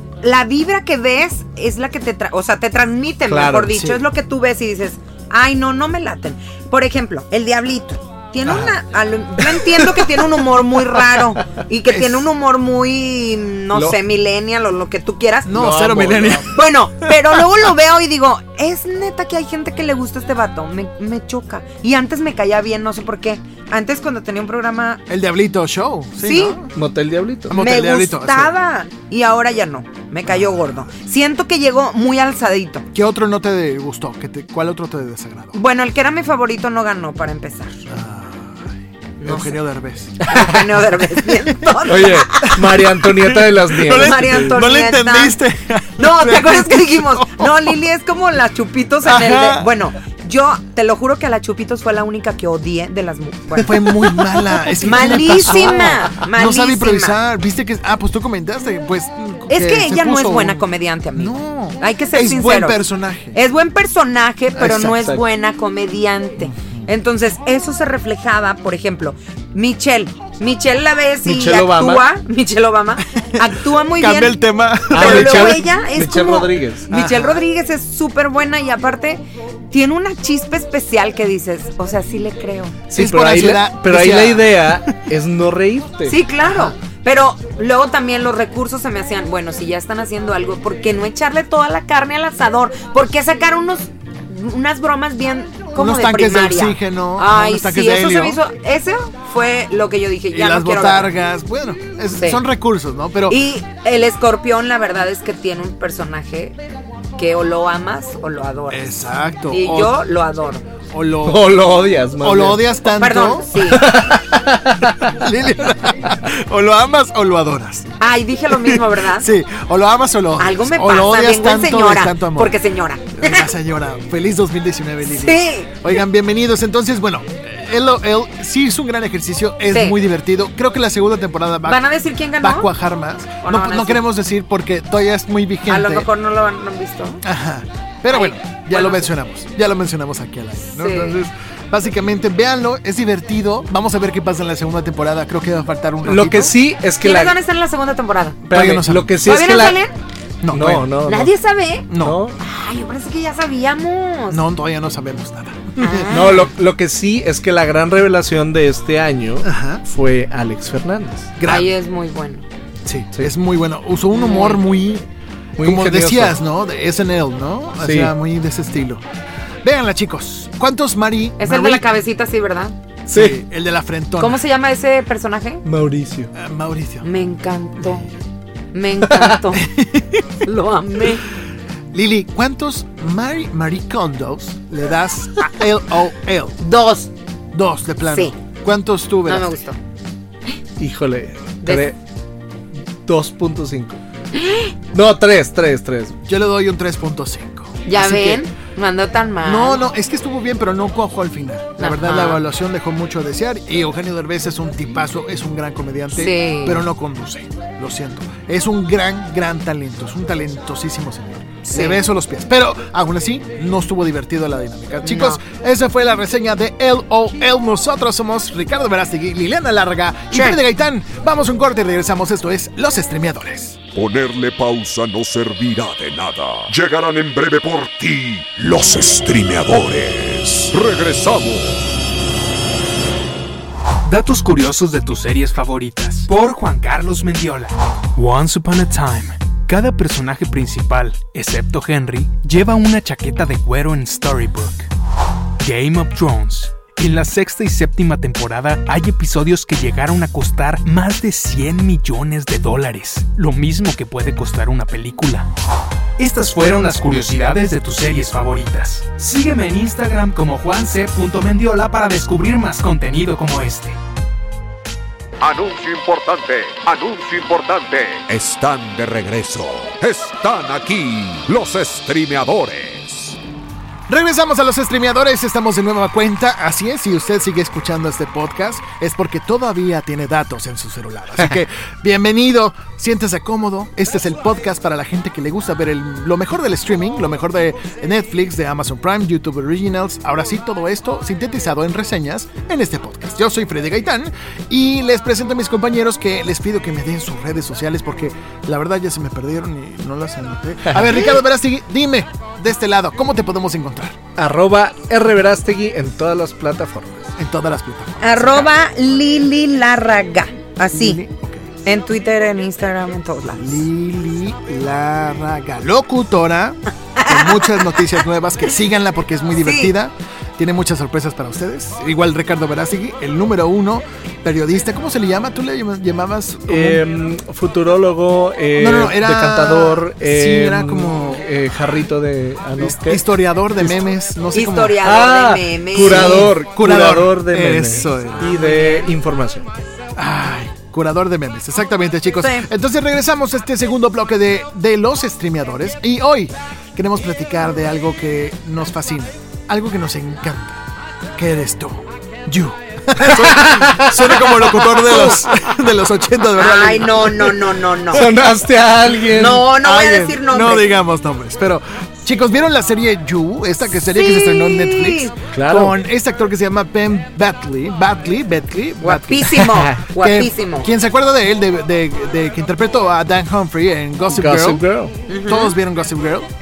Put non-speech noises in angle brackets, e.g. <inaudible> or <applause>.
La vibra que ves es la que te, tra- o sea, te transmite, Claro, mejor dicho, sí. es lo que tú ves y dices, ay, no, no me laten. Por ejemplo, el diablito. Tiene Ajá. una. al- Yo entiendo que tiene un humor muy raro y que <laughs> Es- tiene un humor muy, no Lo- sé, millennial o lo que tú quieras. No, cero millennial. Bueno, pero luego lo <laughs> veo y digo, es neta que hay gente que le gusta este vato, me, me choca. Y antes me caía bien, no sé por qué. Antes cuando tenía un programa, El Diablito Show. Sí. Sí. ¿no? Motel Diablito. Motel me Diablito, gustaba. Y ahora ya no, me cayó gordo. Siento que llegó muy alzadito. ¿Qué otro no te gustó? ¿Qué te- ¿Cuál otro te desagradó? Bueno, el que era mi favorito no ganó para empezar. Eugenio Derbez. Eugenio Derbez, bien tonto. Oye, María Antonieta de las Nieves. María Antonieta. No le entendiste. No, ¿te acuerdas que dijimos? No, Lili es como las chupitos en el de... Bueno, yo te lo juro que a la chupitos fue la única que odié de las... mu- Bueno, Fue muy mala. Es que, ¿qué le Malísima? No sabe improvisar. Viste que. Ah, pues tú comentaste. Pues. Es que ella no es buena comediante, amigo. No. Hay que ser Es sinceros. buen personaje. Es buen personaje, pero no es Exacto. buena comediante. Entonces, eso se reflejaba, por ejemplo, Michelle. Michelle la ves y Michelle actúa. Obama. Michelle Obama. Actúa muy Cambia bien. el tema. Ah, Pero luego Michelle- ella es Michelle como- Rodríguez. Michelle Ajá. Rodríguez es súper buena y aparte tiene una chispa especial que dices, o sea, sí le creo. Sí, Es pero, ahí, la, pero ahí la idea es no reírte. Sí, claro. Pero luego también los recursos se me hacían, bueno, si ya están haciendo algo, ¿por qué no echarle toda la carne al asador? ¿Por qué sacar unos unas bromas bien como Unos de tanques de oxígeno, Ay, unos tanques sí, de eso se me hizo, eso fue lo que yo dije, Y ya las no ver. botargas. Bueno, es- Sí. son recursos, ¿no? Pero. Y el escorpión, la verdad es que tiene un personaje que o lo amas o lo adoras. Exacto. Y o, yo lo adoro. O lo, O lo odias, más o lo odias tanto. Perdón, sí. <laughs> Liliana, o lo amas o lo adoras. Ay, dije lo mismo, ¿verdad? Sí, o lo amas o lo odias. Algo me o lo pasa, odias tanto señora. tanto amor. Porque señora. Venga, señora, feliz 2019, Lili. Sí. Oigan, bienvenidos. Entonces, bueno, él, él sí es un gran ejercicio, es Sí. muy divertido. Creo que la segunda temporada va, ¿Van a decir quién ganó? va a cuajar más. ¿O no No, van a no decir? queremos decir porque todavía es muy vigente. A lo mejor no lo han, no han visto. Ajá. Pero bueno, ya bueno. lo mencionamos. Ya lo mencionamos aquí al aire. ¿no? Sí. Entonces, básicamente, véanlo, es divertido. Vamos a ver qué pasa en la segunda temporada. Creo que va a faltar un Lo que ratito. sí es que ¿Quiénes la. van a estar en la segunda temporada? Todavía no lo que sí es ¿Todavía que no la. salen? No, No, todavía no, no. Nadie sabe. No. No. Ay, yo pensé que ya sabíamos. No, todavía no sabemos nada. Ah. No, lo, lo que sí es que la gran revelación de este año Ajá. fue Alex Fernández. Gran- Ay, es muy bueno. Sí, Sí. es muy bueno. Usó un humor muy, Muy como ingenioso. decías, ¿no? De SNL, ¿no? O Sí. sea, muy de ese estilo. Véanla, chicos. ¿Cuántos Mari? Es el de la Mari- cabecita, sí, ¿verdad? Sí, el de la frentona. ¿Cómo se llama ese personaje? Mauricio. Ah, Mauricio. Me encantó. Me encantó. <laughs> Lo amé. Lili, ¿cuántos Marie, Marie Condos le das a LOL? Dos. Dos, de plano. Sí. ¿Cuántos tú No me gustó. Híjole, Des- tre- 2.5. No, 3, 3, 3. Yo le doy un 3.5. ¿Ya Así que- ven? Mandó tan mal. No, no, es que estuvo bien, pero no cuajó al final. La Ajá. verdad, la evaluación dejó mucho a desear. Y Eugenio Derbez es un tipazo, es un gran comediante, Sí. pero no conduce. Lo siento. Es un gran, gran talento. Es un talentosísimo señor. Sí. Le beso los pies. Pero aún así, no estuvo divertido la dinámica. Chicos, esa fue la reseña de LOL. Nosotros somos Ricardo Verástegui, Liliana Larga y. Freddy Gaitán. Vamos a un corte y regresamos. Esto es Los Streameadores. Ponerle pausa no servirá de nada. Llegarán en breve por ti los streameadores. Regresamos. Datos curiosos de tus series favoritas. Por Juan Carlos Mendiola. Once Upon a Time. Cada personaje principal, excepto Henry, lleva una chaqueta de cuero en Storybook. Game of Thrones. En la sexta y séptima temporada hay episodios que llegaron a costar más de 100 millones de dólares, lo mismo que puede costar una película. Estas fueron las curiosidades de tus series favoritas. Sígueme en Instagram como juanc.mendiola para descubrir más contenido como este. Anuncio importante, anuncio importante. Están de regreso. Están aquí los streameadores. Regresamos a los streameadores, estamos de nueva cuenta. Así es, si usted sigue escuchando este podcast, es porque todavía tiene datos en su celular. Así que, <laughs> bienvenido, siéntese cómodo. Este es el podcast para la gente que le gusta ver el- lo mejor del streaming, lo mejor de Netflix, de Amazon Prime, YouTube Originals. Ahora sí, todo esto sintetizado en reseñas en este podcast. Yo soy Freddy Gaitán y les presento a mis compañeros que les pido que me den sus redes sociales porque la verdad ya se me perdieron y no las anoté. A ver, <laughs> Ricardo Verástegui, dime de este lado, ¿cómo te podemos encontrar? Arroba Rverástegui en todas las plataformas. En todas las plataformas. Arroba Lili Larraga. Así. Lili. En Twitter, en Instagram, en todos lados. Lili Larraga, locutora, <laughs> con muchas noticias nuevas, que síganla porque es muy Sí. Tiene muchas sorpresas para ustedes. Igual Ricardo Verástegui, el número uno periodista. ¿Cómo se le llama? ¿Tú le llama- llamabas? Em, futurólogo, eh, No, no, no, era- decantador, sí, em, era como- eh, jarrito de... ah, no, his- ¿qué? historiador de memes, no sé cómo. Historiador Ah, de memes. curador, Sí, curador, curador, de memes eso es. y de información. Ay, curador de memes, exactamente chicos. Sí. Entonces regresamos a este segundo bloque de, de los streameadores y hoy queremos platicar de algo que nos fascina, algo que nos encanta. ¿Qué eres tú? You. suena, <laughs> suena como locutor de los, <laughs> de los 80, de verdad. Ay, no, no, no, no, no. Sonaste a alguien. No, no voy a Alguien, decir nombres. No digamos nombres, pero chicos, ¿vieron la serie You? Esta que serie que se Sí. estrenó en Netflix. Claro. Con este actor que se llama Ben Batley. Batley, Batley. Guapísimo, <laughs> que- guapísimo. ¿Quién se acuerda de él? De, de- de que interpretó a Dan Humphrey en Gossip, Gossip Girl. Girl. Todos vieron Gossip Girl.